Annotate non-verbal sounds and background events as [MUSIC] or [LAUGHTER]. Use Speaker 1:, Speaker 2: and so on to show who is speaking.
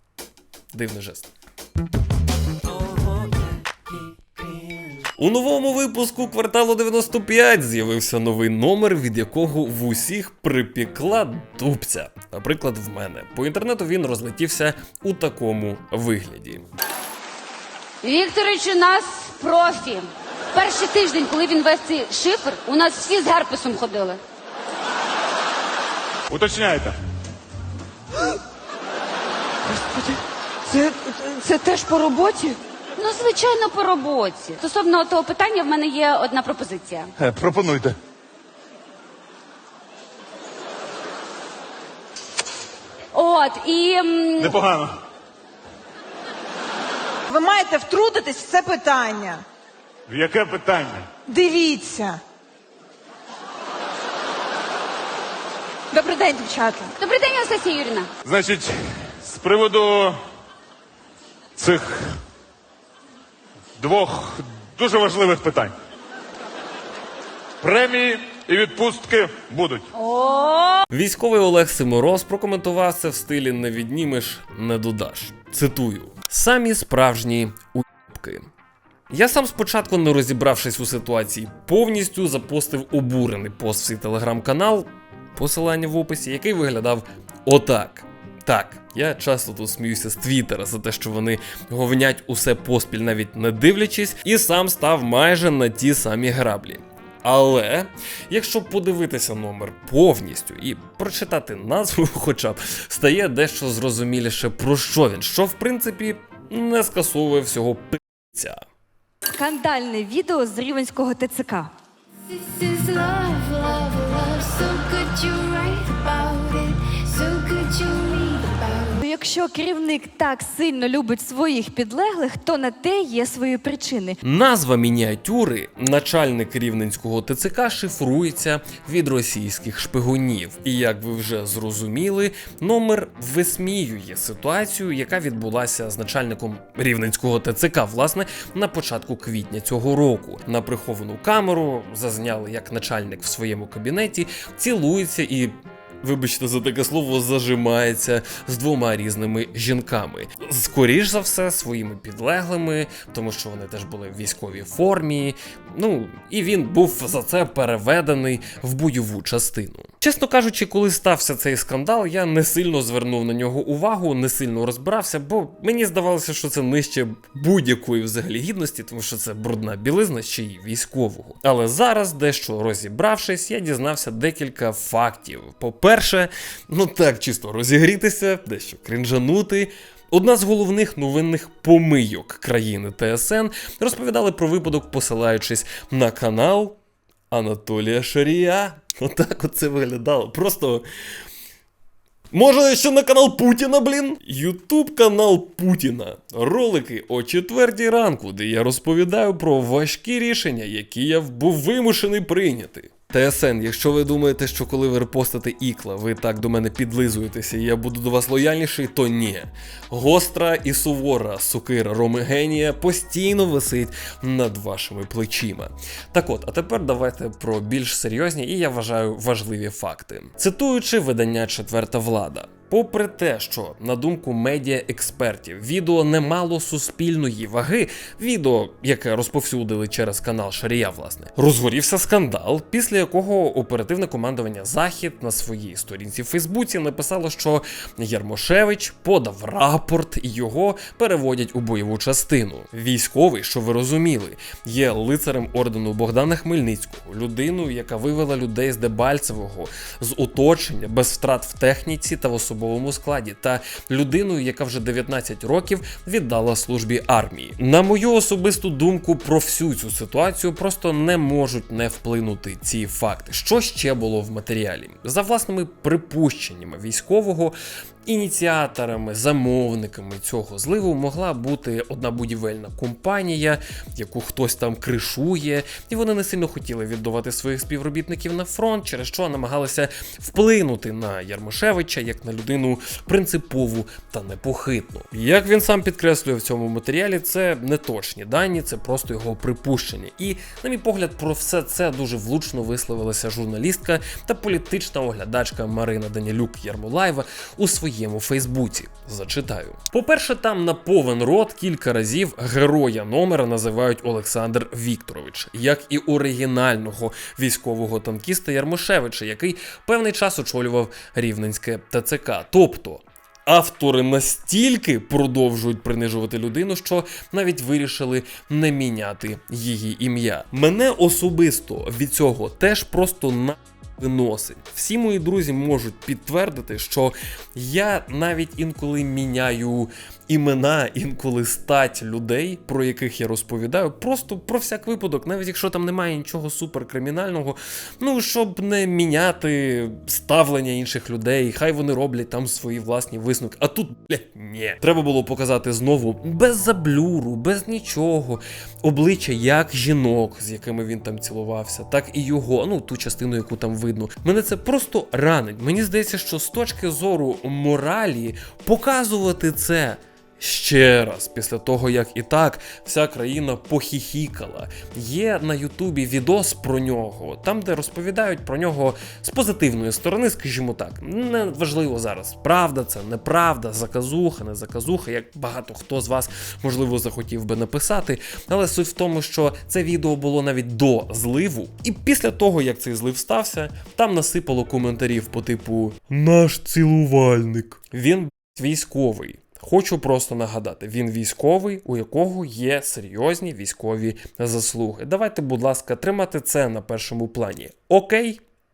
Speaker 1: Дивний жест. У новому випуску кварталу 95 з'явився новий номер, від якого в усіх припікла дубця. Наприклад, в мене. По інтернету він розлетівся у такому вигляді.
Speaker 2: Вікторович у нас профі. Перший тиждень, коли він весь цей шифр, у нас всі з герпесом ходили.
Speaker 3: Уточняйте.
Speaker 4: Господи, це, це теж по роботі?
Speaker 2: Ну, звичайно, по роботі. Стосовно того питання, в мене є одна пропозиція.
Speaker 3: Е, Пропонуйте.
Speaker 2: От, і м,
Speaker 3: Непогано.
Speaker 4: Ви маєте втрутитись в це питання.
Speaker 3: В яке питання?
Speaker 4: Дивіться. Добрий день, дівчата.
Speaker 2: добрий день, Анастасія Юріна.
Speaker 3: Значить, з приводу цих двох дуже важливих питань. Премії і відпустки будуть.
Speaker 1: Військовий Олег Симороз прокоментував це в стилі не віднімеш, не додаш. Цитую: самі справжні уїбки. Я сам спочатку, не розібравшись у ситуації, повністю запостив обурений пост в свій телеграм-канал, посилання в описі, який виглядав отак. Так, я часто тут сміюся з Твіттера за те, що вони говнять усе поспіль, навіть не дивлячись, і сам став майже на ті самі граблі. Але якщо подивитися номер повністю і прочитати назву, [LAUGHS] хоча б стає дещо зрозуміліше про що він, що в принципі не скасовує всього пи***ця.
Speaker 5: Скандальне відео з Рівенського ТЦК.
Speaker 6: Love, love, love. So good you
Speaker 5: Якщо керівник так сильно любить своїх підлеглих, то на те є свої причини.
Speaker 1: Назва мініатюри начальник рівненського ТЦК шифрується від російських шпигунів. І як ви вже зрозуміли, номер висміює ситуацію, яка відбулася з начальником рівненського ТЦК, власне, на початку квітня цього року. На приховану камеру зазняли, як начальник в своєму кабінеті цілується і. Вибачте за таке слово, зажимається з двома різними жінками. Скоріш за все, своїми підлеглими, тому що вони теж були в військовій формі. Ну і він був за це переведений в бойову частину. Чесно кажучи, коли стався цей скандал, я не сильно звернув на нього увагу, не сильно розбирався, бо мені здавалося, що це нижче будь-якої взагалі гідності, тому що це брудна білизна ще й військового. Але зараз, дещо розібравшись, я дізнався декілька фактів. По-перше, ну так чисто розігрітися, дещо кринжанути. Одна з головних новинних помийок країни ТСН розповідали про випадок, посилаючись на канал Анатолія Шарія. Отак оце виглядало. Просто. Може, ще на канал Путіна, блін? Ютуб канал Путіна. Ролики о четвертій ранку, де я розповідаю про важкі рішення, які я був вимушений прийняти. ТСН, якщо ви думаєте, що коли ви репостите ікла, ви так до мене підлизуєтеся і я буду до вас лояльніший, то ні. Гостра і сувора сукира Роми Генія постійно висить над вашими плечима. Так от, а тепер давайте про більш серйозні і я вважаю важливі факти. Цитуючи видання Четверта влада. Попри те, що на думку медіа експертів, відео не мало суспільної ваги, відео, яке розповсюдили через канал Шарія, власне, розгорівся скандал, після якого оперативне командування Захід на своїй сторінці в Фейсбуці написало, що Ярмошевич подав рапорт і його переводять у бойову частину. Військовий, що ви розуміли, є лицарем ордену Богдана Хмельницького, людиною, яка вивела людей з Дебальцевого з оточення без втрат в техніці та в особовому складі, та людиною, яка вже 19 років віддала службі армії. На мою особисту думку про всю цю ситуацію просто не можуть не вплинути ці факти. Що ще було в матеріалі? За власними припущеннями військового. Ініціаторами, замовниками цього зливу могла бути одна будівельна компанія, яку хтось там кришує, і вони не сильно хотіли віддавати своїх співробітників на фронт, через що намагалися вплинути на Ярмошевича як на людину принципову та непохитну. Як він сам підкреслює в цьому матеріалі, це не точні дані, це просто його припущення. І, на мій погляд, про все це дуже влучно висловилася журналістка та політична оглядачка Марина Данілюк Ярмолаєва у своєму Фейсбуці. Зачитаю. По-перше, там на повен рот кілька разів героя номера називають Олександр Вікторович, як і оригінального військового танкіста Ярмошевича, який певний час очолював Рівненське ТЦК. Тобто. Автори настільки продовжують принижувати людину, що навіть вирішили не міняти її ім'я. Мене особисто від цього теж просто на виносить. Всі мої друзі можуть підтвердити, що я навіть інколи міняю імена, інколи стать людей, про яких я розповідаю, просто про всяк випадок, навіть якщо там немає нічого суперкримінального, ну щоб не міняти ставлення інших людей, хай вони роблять там свої власні висновки. А тут, бля, ні. Треба було показати знову без заблюру, без нічого. Обличчя як жінок, з якими він там цілувався, так і його, ну ту частину, яку там видно. Мене це просто ранить. Мені здається, що з точки зору моралі показувати це. Ще раз, після того, як і так вся країна похіхікала. Є на Ютубі відос про нього, там, де розповідають про нього з позитивної сторони, скажімо так. Не важливо зараз, правда це, неправда, заказуха, не заказуха, як багато хто з вас, можливо, захотів би написати. Але суть в тому, що це відео було навіть до зливу, і після того, як цей злив стався, там насипало коментарів по типу Наш цілувальник. Він військовий. Хочу просто нагадати, він військовий, у якого є серйозні військові заслуги. Давайте, будь ласка, тримати це на першому плані. Окей?